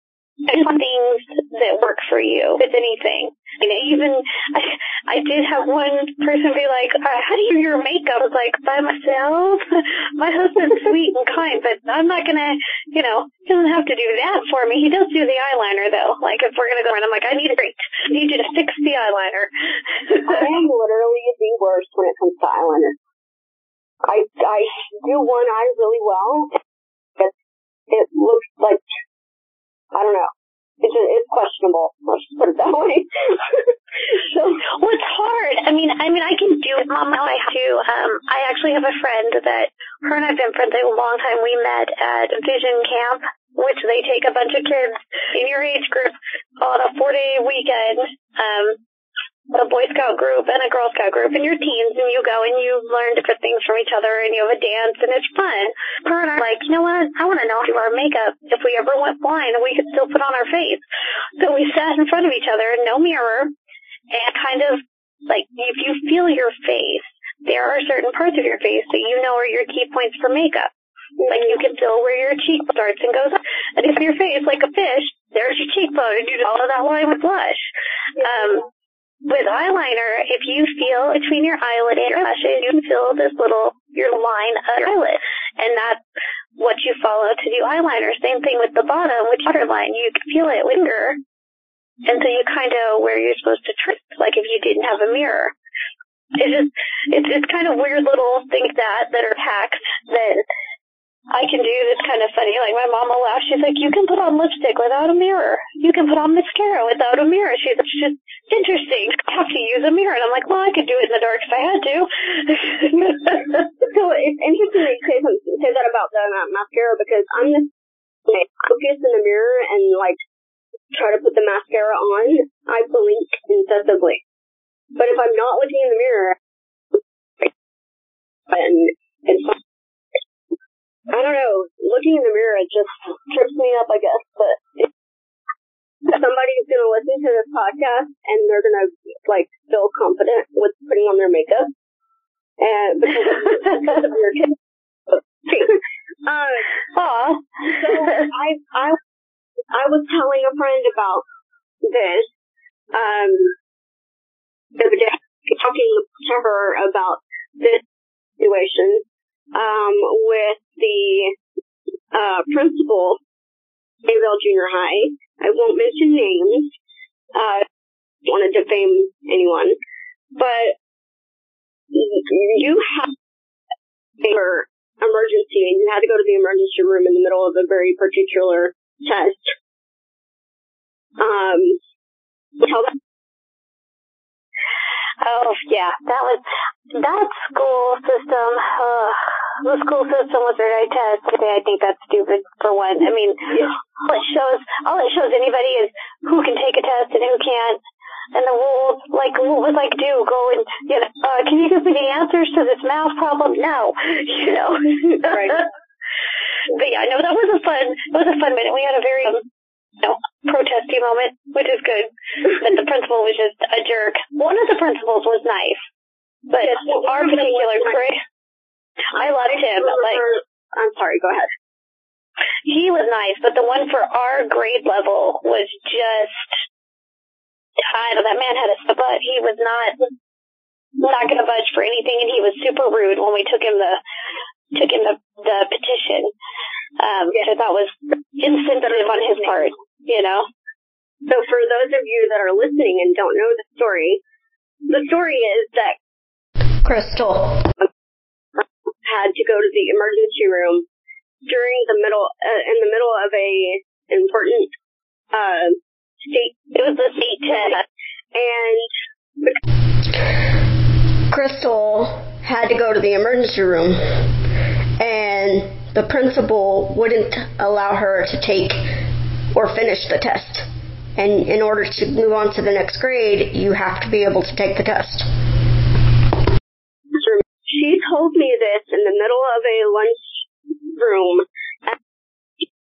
there's things that work for you with anything. You know, even I, I did have one person be like, uh, "How do you do your makeup?" I was like, "By myself." My husband's sweet and kind, but I'm not gonna, you know, he doesn't have to do that for me. He does do the eyeliner though. Like if we're gonna go and I'm like, "I need a great, I need you to fix the eyeliner." I am literally the worst when it comes to eyeliner. I I do one eye really well, but it looks like I don't know. It's just, it's questionable. Let's just put it that way. so, well, it's hard. I mean, I mean, I can do it. Mom, I have to. Um, I actually have a friend that her and I've been friends a long time. We met at Vision Camp, which they take a bunch of kids in your age group on a four day weekend. Um, a Boy Scout group and a Girl Scout group and your teens and you go and you learn different things from each other and you have a dance and it's fun. And I like, you know what? I want to know how our makeup if we ever went blind and we could still put on our face. So we sat in front of each other, no mirror, and kind of like if you feel your face, there are certain parts of your face that you know are your key points for makeup. Like you can feel where your cheek starts and goes up. And if your face like a fish, there's your cheekbone and you follow that line with blush. Um, with eyeliner, if you feel between your eyelid and your lashes, you can feel this little, your line of your eyelid. And that's what you follow to do eyeliner. Same thing with the bottom, with waterline. You can feel it linger and so you kind of where you're supposed to trace, like if you didn't have a mirror. It's just, it's, it's kind of weird little things that, that are packed that I can do this kind of funny. Like my mom will laugh. She's like, "You can put on lipstick without a mirror. You can put on mascara without a mirror." She's "Just interesting. I have to use a mirror." And I'm like, "Well, I could do it in the dark if I had to." so it's interesting that you say, that about the uh, mascara because I'm the like, focus in the mirror and like try to put the mascara on. I blink incessantly, but if I'm not looking in the mirror, and it's I don't know. Looking in the mirror, it just trips me up, I guess. But if somebody's to listen to this podcast and they're going to like feel confident with putting on their makeup, and because, because of your kids. um, so I I I was telling a friend about this um the other day, talking to her about this situation um, with the uh, principal, Maybell Junior High. I won't mention names. Uh, don't want to defame anyone, but you have a emergency and you had to go to the emergency room in the middle of a very particular test. Um, Oh yeah, that was that school system. Uh, the school system was very test. I think that's stupid for one. I mean, all it shows, all it shows anybody is who can take a test and who can't. And the rules, like, what was like do? Go and, you know, uh, can you give me the answers to this math problem? No, you know. right. but yeah, no, that was a fun, it was a fun minute. We had a very, um, know, protesty moment, which is good. But the principal was just a jerk. One of the principals was nice, but yes, our particular grade, I loved him. Like, I'm sorry, go ahead. He was nice, but the one for our grade level was just, I don't know, that man had a butt. He was not, not going to budge for anything, and he was super rude when we took him the, took him the, the petition um, which I thought was insensitive on his part, you know. So for those of you that are listening and don't know the story, the story is that Crystal had to go to the emergency room during the middle, uh, in the middle of a important uh, state. It was a state test, and Crystal had to go to the emergency room, and the principal wouldn't allow her to take or finish the test. And in order to move on to the next grade, you have to be able to take the test. Told me this in the middle of a lunch room